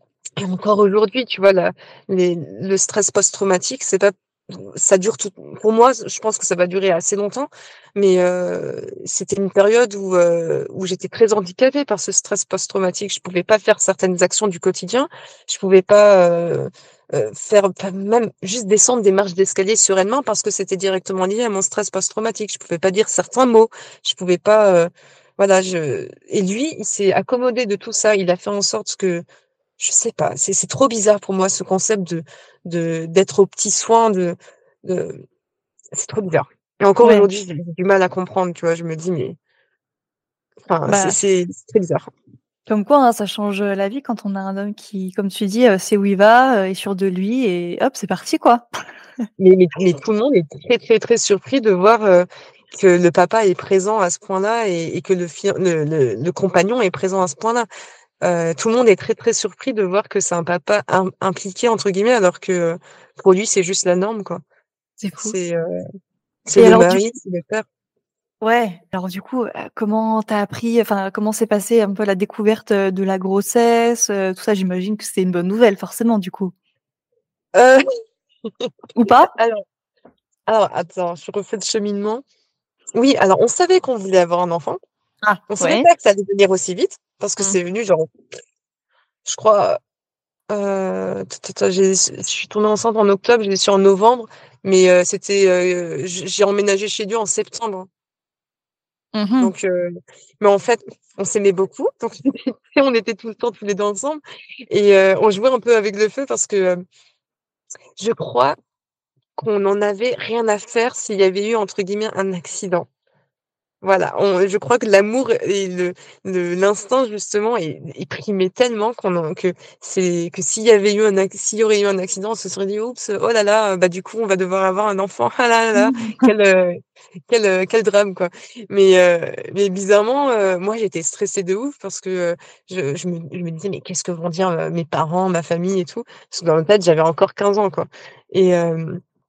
et encore aujourd'hui, tu vois, le stress post-traumatique, c'est pas ça dure toute pour moi, je pense que ça va durer assez longtemps, mais heu, c'était une période où, heu, où j'étais très handicapée par ce stress post-traumatique. Je pouvais pas faire certaines actions du quotidien. Je pouvais pas, heu heu, faire même juste descendre des marches d'escalier sereinement parce que c'était directement lié à mon stress post-traumatique. Je pouvais pas dire certains mots. Je pouvais pas, heu, voilà, et lui, il s'est accommodé de tout ça. Il a fait en sorte que je sais pas, c'est trop bizarre pour moi ce concept de de d'être aux petits soins, de de c'est trop bizarre et encore Ouais. aujourd'hui, j'ai du mal à comprendre, tu vois? Je me dis: «Mais» enfin, c'est Bah c'est très bizarre. comme quoi, hein, ça change, heu, la vie quand on a un homme qui, comme tu dis, heu, sait où il va, est sûr de lui et hop, c'est parti, quoi. Mais mais mais tout le monde est très, très, très surpris de voir, que le papa est présent à ce point-là et et que le le le compagnon est présent à ce point-là. Heu, tout le monde est très, très surpris de voir que c'est un papa «im impliqué» entre guillemets alors que, pour lui, c'est juste la norme, quoi. C'est fou. C'est, c'est c'est père. Ouais, alors du coup, heu, comment tu as appris enfin, comment s'est passée un peu la découverte, heu, de la grossesse, tout ça? J'imagine que c'était une bonne nouvelle forcément, du coup? Heu, Ou pas? alors alors attends, je refais le cheminement. Oui, alors on savait qu'on voulait avoir un enfant. Ah, On savait ouais. pas que ça allait venir aussi vite parce que Mmh. c'est venu genre je crois, j'ai je suis tombée enceinte en octobre, je l'ai su en novembre, mais heu, c'était, heu, j j'ai emménagé chez lui en septembre. Mmh mh. Donc mais en fait, on s'aimait beaucoup, donc on était tout le temps tous les 2 ensemble et on jouait un peu avec le feu parce que, je crois qu'on en avait rien à faire s'il y avait eu entre guillemets «un accident». Voilà, on je crois que l'amour et le l'instinct justement est est primé tellement qu'on en que c'est que s'il y avait eu un s'il y aurait eu un accident, on se serait dit: «Oups, oh là là, bah, du coup, on va devoir avoir un enfant. Ah là là là, quel, heu, quel, heu, quel drame, quoi». Mais, heu, mais bizarrement, heu, moi, j'étais stressée de ouf parce que, heu, je je me je me disais: «Mais qu'est-ce que vont dire, mes parents, ma famille et tout?» parce que dans ma tête, j'avais encore 15 ans, quoi et